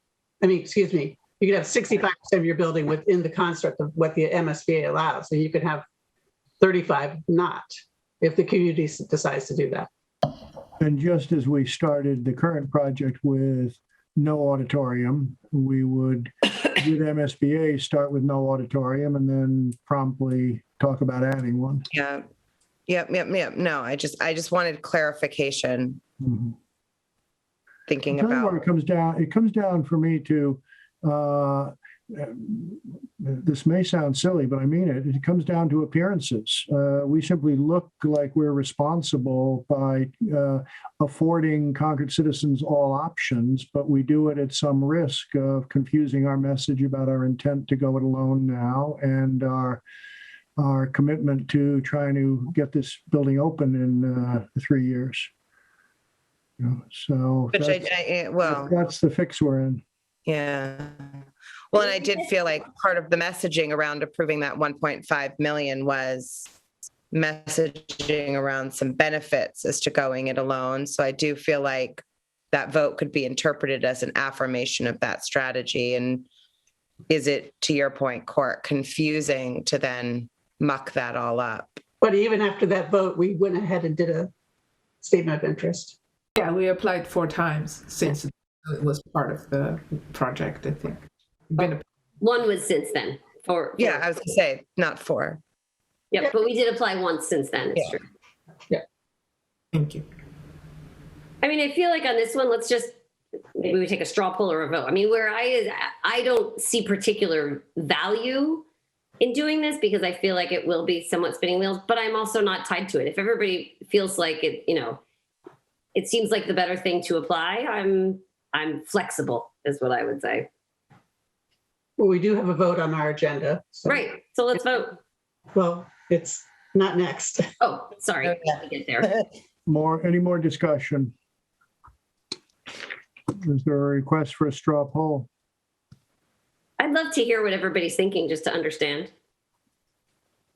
I mean, excuse me, you could have sixty-five percent of your building within the construct of what the MSBA allows. So you could have thirty-five not, if the community s- decides to do that. And just as we started the current project with no auditorium, we would, with MSBA, start with no auditorium and then promptly talk about adding one. Yeah. Yep, yep, yep. No, I just, I just wanted clarification, Mhm. thinking Tell you what, about, It comes down, it comes down for me to, uh, this may sound silly, but I mean it, it comes down to appearances. Uh, We simply look like we're responsible by uh, affording Concord citizens all options, but we do it at some risk of confusing our message about our intent to go it alone now and our, our commitment to trying to get this building open in uh, three years. You know, So. which I, that's- I- well, that's the fix we're in. yeah. Well, and I did feel like part of the messaging around approving that 1.5 million was messaging around some benefits as to going it alone. So I do feel like that vote could be interpreted as an affirmation of that strategy. And is it, to your point, Court, confusing to then muck that all up? But even after that vote, we went ahead and did a statement of interest. Yeah, we applied four times since it was part of the project, I think. Been a- One was since then, for. for- Yeah, I was gonna say, not four. Yep, but we did apply once since then, it's true. Thank you. I mean, I feel like on this one, let's just, maybe we take a straw poll or a vote. I mean, where I, I don't see particular value in doing this because I feel like it will be somewhat spinning wheels, but I'm also not tied to it. If everybody feels like it, you know, it seems like the better thing to apply, I'm, I'm flexible is what I would say. Well, we do have a vote on our agenda. so- Right, so let's vote. Well, it's not next. Oh, sorry, I have to get there. More, any more discussion? Is there a request for a straw poll? I'd love to hear what everybody's thinking just to understand.